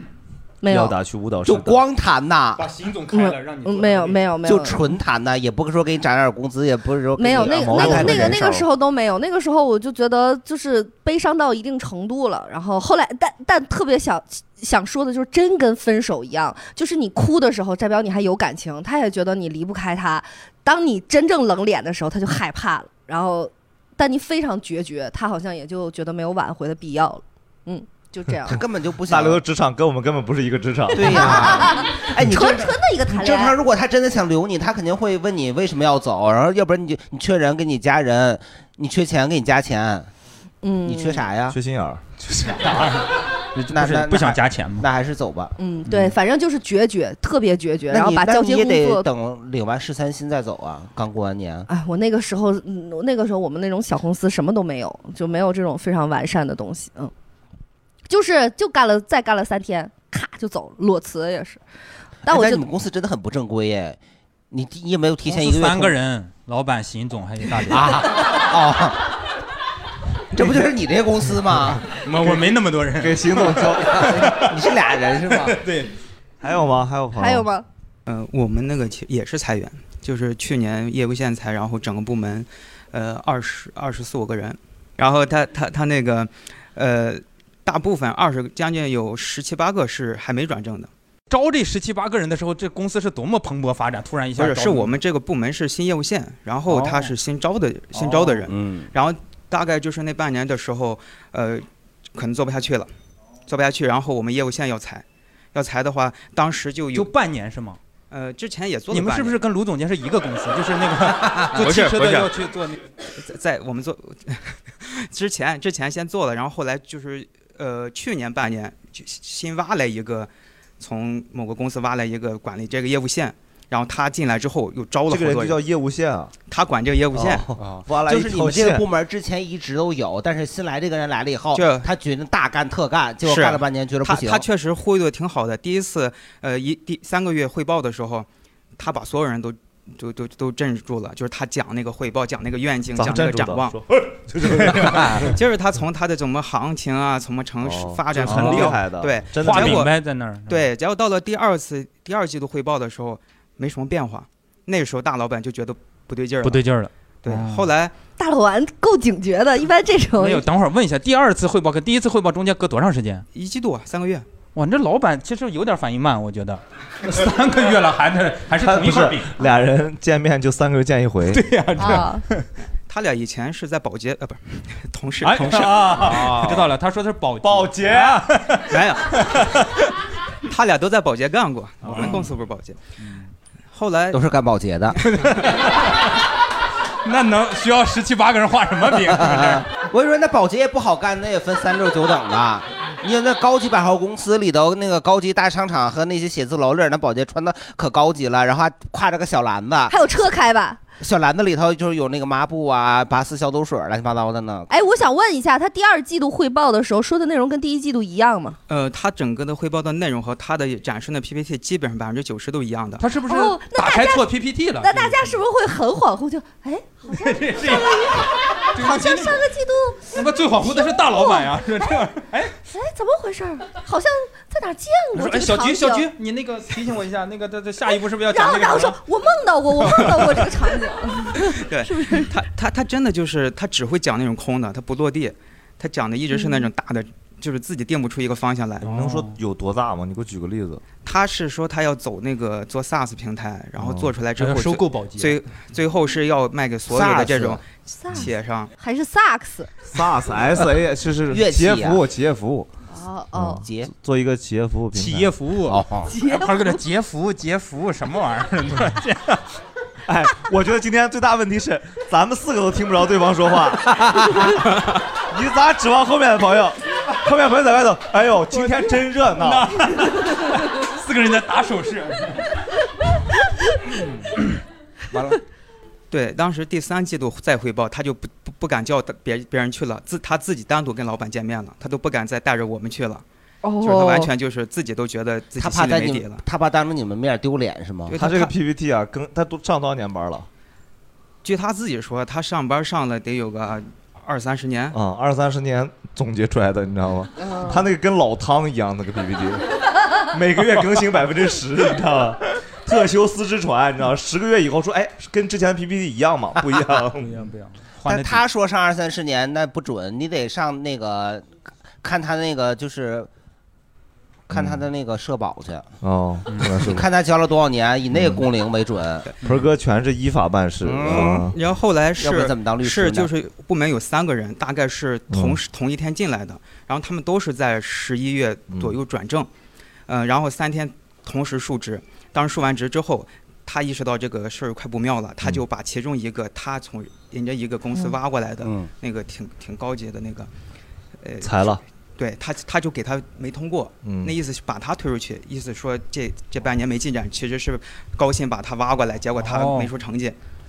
没有要，打去舞蹈室就打，光谈呐，把邢总开了，让你嗯没有，没有，没有就，纯谈呐，也不是说给你涨点工资，也不是说给你啊没有，那个谋那划个什么那个人那个手时候都没有，那个时候我就觉得就是悲伤到一定程度了。然后后来，但但特别想想说的就是，真跟分手一样，就是你哭的时候，代表你还有感情，他也觉得你离不开他。当你真正冷脸的时候，他就害怕了。然后，但你非常决绝，他好像也就觉得没有挽回的必要了。嗯，就这 样他。根本就不想大刘的职场跟我们根本不是一个职场。对呀， 哎，你纯纯 正常的一个谈正恋常，爱，如果他真的想留你，他肯定会问你为什么要走，然后要不然你就你缺人给你加人，你缺钱给你加钱，嗯，你缺？啥呀？缺心眼儿， 那不是那不想加钱吗？那还是走吧。嗯，对，反正就是决绝，特别决绝，然那后你把那交你接也工作得等领完十三薪再走啊，刚过完年。哎，我那个时候，嗯，我那个时候我们那种小公司什么都没有，就没有这种非常完善的东西，嗯，就是就干了，再干了三天，咔就走了，裸辞也是。但哎我就你们公司真的很不正规耶，你第你也没有提前一公个司月三个通人，老板、邢总还有大刘。 啊 哦，这不就是你这公司吗？我我 没那么多人。给邢总交。你是俩人是 吗？对，还有吗？还有朋友？还有？吗？嗯，我们那个其也是裁员，就是去年业务线裁，然后整个部门，呃，二十二十四五个人，然后他他他那个，呃，大部分二十将近有十七八个是还没转正的，招这十七八个人的时候，这公司是多么蓬勃发展，突然一不下是招哦是我们这个部门是新业务线，然后他是新招的、新招的人，嗯，然后大概就是那半年的时候，呃，可能做不下去了，做不下去，然后我们业务线要裁，要裁的话，当时就就有半年是吗？呃之前也做了你们半是不年是跟卢总监是一个公司？ 就是那个做 不汽是车不的是要去做那个。在我们做之前，之前先做了，然后后来就是呃，去年半年就新挖来一个，从某个公司挖来一个管理这个业务线，然后他进来之后又招了这好个人多就人，叫业务线啊。他管这个业务线，哦挖来就一是你条们这个线部。门之前一直都有，但是新来这个人来了以后就，他觉得大干特干，结果是干了半年觉得不他行他。确实忽悠的挺好的。第一次呃一第三个月汇报的时候，他把所有人都。都都都镇住了，就是他讲那个汇报，讲那个愿景，咱讲们那站个住展的 望，说嘿就是这样 就是他从他的怎么行情啊，什么城市哦发展这目很厉标害的，对，真的画结饼果呗，在那儿。，对，结果到了第二次第二季度汇报的时候，没什么变化。那时候大老板就觉得不对劲儿了，不对劲儿了。对哦后来大老板够警觉的，一般这种没有，等会儿问一下，第二次汇报跟第一次汇报中间隔多长时间？一季度啊，三个月，哇，你这老板其实有点反应慢，我觉得三个月了还在 还是他同一不块是饼。俩人见面就三个月见一回， 对呀、这啊，他俩以前是在保洁呃不是同事哎同事、啊，知道了，他说的是保保洁，没有，他俩都在保洁干过，我们公司不是保洁。后来都是干保洁的， 那能需要十七八个人画什么 饼？我跟你说，那保洁也不好干，那也分三六九等的。你看那高级百货公司里头，那个高级大商场和那些写字楼里儿，那保洁穿的可高级了，然后还挎着个小篮子，还有车开吧？小篮子里头就是有那个抹布啊、拔丝消毒水儿乱七八糟的呢。哎，我想问一下，他第二季度汇报的时候说的内容跟第一季度一样吗？呃，他整个的汇报的内容和他的展示的 PPT 基本上百分之九十都一样的。他是不是哦那打开错 PPT 了？那大家是不是会很恍惚就？哎，这这 这好像上个季度，他妈最恍惚的是大老板呀，是这样。哎，哎，怎么回事儿？好像在哪儿见我过说这哎，个小场菊，景。小菊，你那个提醒我一下，那个他他下一步是不是要然讲后，那然后个什说么？，我梦到过，我梦到过这个场景。他他他真的就是他只会讲那种空的，他不落地，他讲的一直是那种大的，就是自己定不出一个方向来。你能说有多大吗？你给我举个例子。他是说他要走那个做 SaaS 平台，然后哦做出来之这后要收最购保洁，最最后是要卖给所有的这种企萨业上。还是萨克斯？ SaaS S A 哎是是乐器企啊嗯业服务，企业服务，哦嗯哦，结做一个企业服务平台。企业服务，哦，还有个这杰服杰服什么玩意儿？ 哎，我觉得今天最大问题是咱们四个都听不着对方说话， 你咋指望后面的朋友？后面朋友在外头，哎呦，今天真热 闹。四个人在打手势，嗯完了， 对，当时第三季度再汇报，他就不不不敢叫别别人去了，自他自己单独跟老板见面了，他都不敢再带着我们去了，就是他哦，完全就是自己都觉得自他己怕心里在没你底们了。他怕当着你们面丢脸是吗？对他他这个怕 PPT 啊，跟他都上多少年班了？据他自己说，他上班上了得有个二三十年，啊，二三十年总结出来的，你知道吗？嗯他那个跟老汤一样，那个 PPT，每 个月更新百分之十，你知道吗？特修斯之船，你知道吗，十个月以后说，哎，跟之前的 PPT 一样吗？不一不一样。样不一样。换但了几他说上二三十年那不准，你得上那个看他那个就是。看他嗯的那个社保去，哦，可能是你嗯看他交了多少年，以嗯那个工龄为准，盆儿哥全是依法办事啊嗯。然后后来要不是然怎么当律师是呢？嗯就是部门有三个人，大概是同时、同一天进来的，然后他们都是在十一月左右转正，嗯、然后三天同时述职。当时述完职之后，他意识到这个事儿快不妙了，他嗯就把其中一个他从人家一个公司嗯挖过来的、嗯，那个挺挺高级的那个，呃，裁了，对他他就给他没通过，嗯那，意思是把他推出去，意思说这这半年没进展，其实是高薪把他挖过来，结果他哦没出成绩，